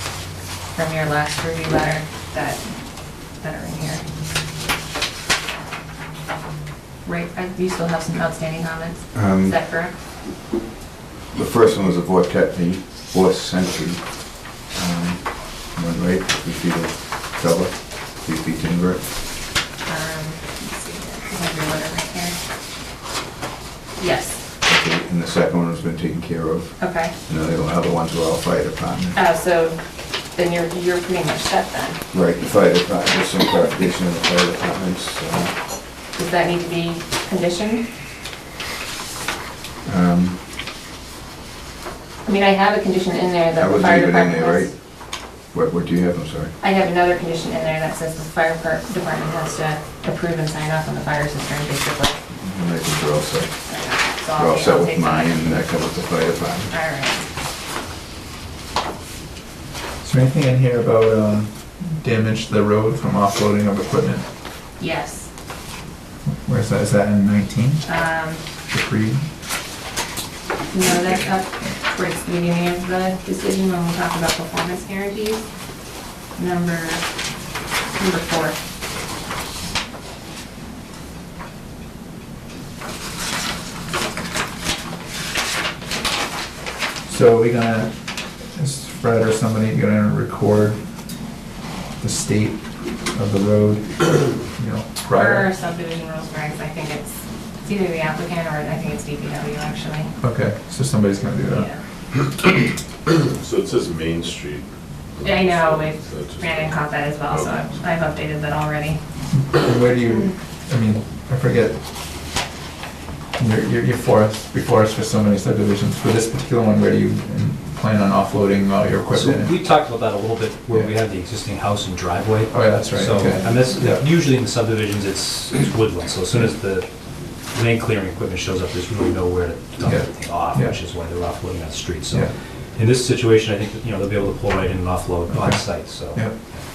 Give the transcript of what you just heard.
from your last review letter that, that are in here. Right, uh, you still have some outstanding comments? Um, Is that correct? The first one was a vortex, the fourth century. um, One right, three feet of cover, three feet timber. Um, let's see here. I have your letter right here. Yes, Okay, And the second one has been taken care of. okay. And the other ones were all fire department. Uh, so then you're, you're pretty much set then. Right, the fire department, there's some clarification on the fire departments. uh, Does that need to be conditioned? um, I mean, I have a condition in there I that the would fire leave it in department there, right? has. What, what do you have, I'm sorry? I have another condition in there that says the fire per- department has to approve and sign off on the fire system, basically. I think we're all set. So We're all I'll set I'll with take mine, that. and that covers the fire department. All right. Is there anything in here about um, damage to the road from offloading of equipment? Yes. Where's that, is that in 19, Um, the pre? No, that's up towards the beginning of the decision when we talk about performance guarantees. Number, number four. So are we gonna, is Fred or somebody gonna record the state of the road, you know, Per prior? subdivision rules regs, I think it's, it's either the applicant or I think it's DPW actually. Okay, so somebody's gonna do that. Yeah. So it says Main Street. I know, we So it's just- ran and caught that as well, so I've I've updated that already. And Where do you, I mean, I forget, you're, you're- you're for us, before us for so many subdivisions, for this particular one, where do you plan on offloading all your So equipment? we talked about that a little bit, where we Yeah. have the existing house and driveway. Oh, yeah, that's right, So, okay. and this, Yeah. usually in the subdivisions, it's it's woodland, so as soon as the land clearing equipment shows up, there's really nowhere to dump Yeah. everything off, Yeah. which is why they're offloading on the street, so. Yeah. In this situation, I think, that, you know, they'll be able to pull right in and offload on Okay. site, so. Yeah.